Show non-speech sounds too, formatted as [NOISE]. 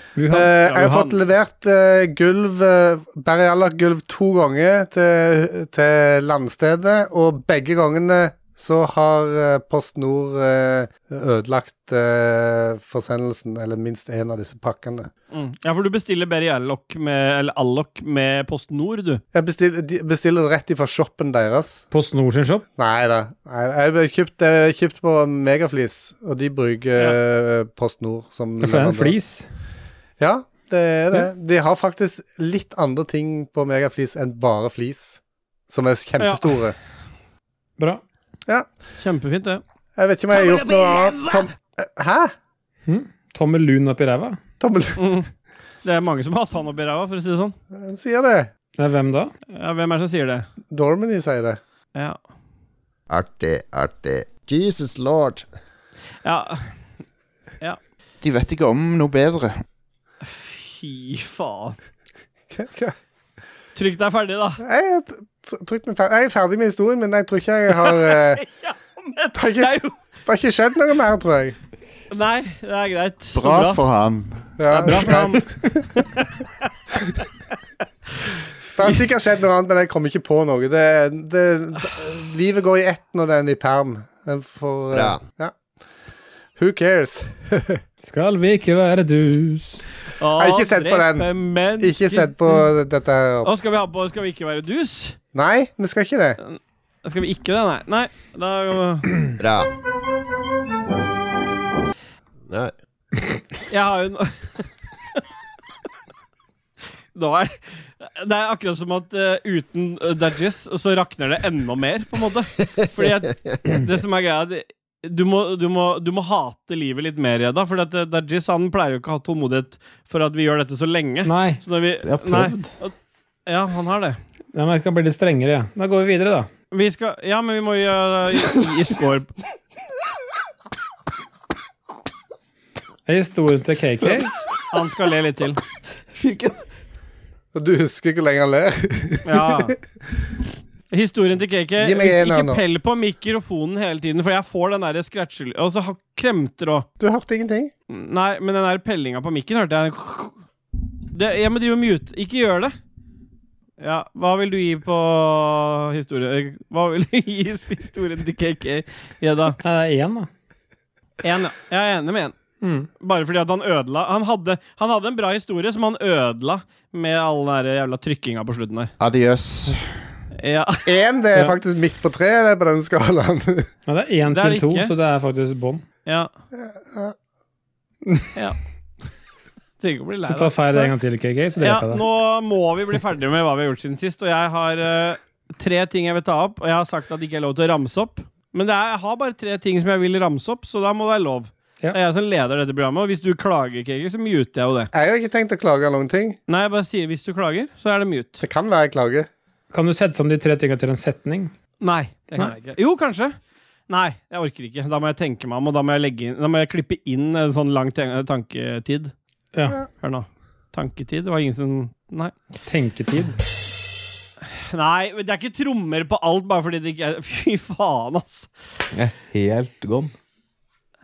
Vi Eh, har jeg har Johan. fått levert eh, gulv, uh, gulv to ganger til, til landstedet, og begge gangene så har eh, Post Nord eh, ødelagt eh, forsendelsen, eller minst én av disse pakkene. Mm. Ja, for du bestiller Berry Alloc med, eller Alloc med Post Nord, du. Jeg bestiller, de bestiller det rett ifra shoppen deres. på Snor sin shop. Nei da. Nei, Jeg har kjøpt, eh, kjøpt på Megaflis, og de bruker eh, Post Nord som Det er en leverandør. flis. Ja, det er det. De har faktisk litt andre ting på Megaflis enn bare flis, som er kjempestore. Bra. Kjempefint, det. Jeg vet ikke om jeg har gjort noe annet. Tom Eh, Hæ? Tommel lun oppi ræva. Tommel Mm. Det er mange som har hatt han oppi ræva, for å si det sånn. Han sier det. Det er hvem da? Ja, hvem er det som sier det? Dormany sier det. Ja. artig, artig. Jesus lord. ja. De vet ikke om noe bedre. Fy faen. Hva- hva- Trykk deg ferdig, da. Jeg er, tr- trykt meg fer- jeg er ferdig med historien, men jeg tror ikke jeg [LAUGHS] har eh, Det har Det er ikke, jo det har ikke skjedd noe mer, tror jeg. Nei, det er greit. Så Bra for han. Ja, Bra for ham. [LAUGHS] Det har sikkert skjedd noe annet, men jeg kommer ikke på noe. Det, det, det, livet går i ett når den er i perm. Den får, eh, Bra. ja. Who cares? Skal vi ikke være dus? Nei, ikke sett på den. Ikke sett på dette her. Å, skal vi ha på Skal vi ikke være dus? Nei, vi skal ikke det. Skal vi ikke det? Nei. Nei. Da er jo Bra. Nei. Jeg har jo en Nå er Det er akkurat som at eh, uten uh, Dajis så rakner det enda mer, på en måte. Fordi at, det som er greia, er at du må, du, må, du må hate livet litt mer, Edda. For at, eh, Dajis han pleier jo ikke å ha tålmodighet for at vi gjør dette så lenge. Nei, Så når vi, Jeg har prøvd. Nei. Ja, han har det. jeg merker han blir litt strengere. Ja. Da går vi videre, da. Vi skal Ja, men vi må jo eh, gi- gi score Er Historien til KK. Han skal le litt til. Hvilken? Og Du husker ikke hvor lenge han ler. Ja. [LAUGHS] Historien til KK Gi meg en annen nå. Ikke pell på mikrofonen hele tiden, for jeg får den der scratchelyd Og så har- kremter òg. [LAUGHS] Du hørte ingenting. Nei, men den der pellinga på mikken hørte jeg det, Jeg må drive og mute. Ikke gjør det. Ja, hva vil du gi på historie... Hva vil du [LAUGHS] gi historien til KK, Jedda? Nei, det er én, da. Én, ja. Jeg er enig med én. Mm. Bare fordi at han ødela han hadde, han hadde en bra historie som han ødela med all den der jævla trykkinga på slutten her. Adiøs. Ja. Én, det er Ja. faktisk midt på treet det, på den skalaen. [LAUGHS] Nei, det er én Det er det til to, ikke. så det er faktisk bånn. [LAUGHS] Ja. ja. Trenger ikke å bli lei Så ta deg. feil en gang til, KK, så Ja, dreper jeg deg. nå må vi bli ferdige med hva vi har gjort siden sist, og jeg har eh, tre ting jeg vil ta opp, og jeg har sagt at det ikke er lov til å ramse opp. Men det er, jeg har bare tre ting som jeg vil ramse opp, så da må det være lov. Ja. Det er jeg som leder dette programmet, og hvis du klager, Kegel, så muter jeg jo det. Jeg har ikke tenkt å klage noen ting. Nei, jeg bare sier hvis du klager, så er det mute. Det kan være jeg klager. Kan du sette sammen de tre tingene til en setning? Nei, det kan Nei. jeg ikke. Jo, kanskje. Nei, jeg orker ikke. Da må jeg tenke meg om, og da må jeg, legge inn, da må jeg klippe inn en sånn lang ten- tanketid. Ja. Hør nå. Tanketid? Det var ingen som Nei. Tenketid. Nei, men det er ikke trommer på alt bare fordi det ikke er [LAUGHS] Fy faen, ass. Jeg er helt gone.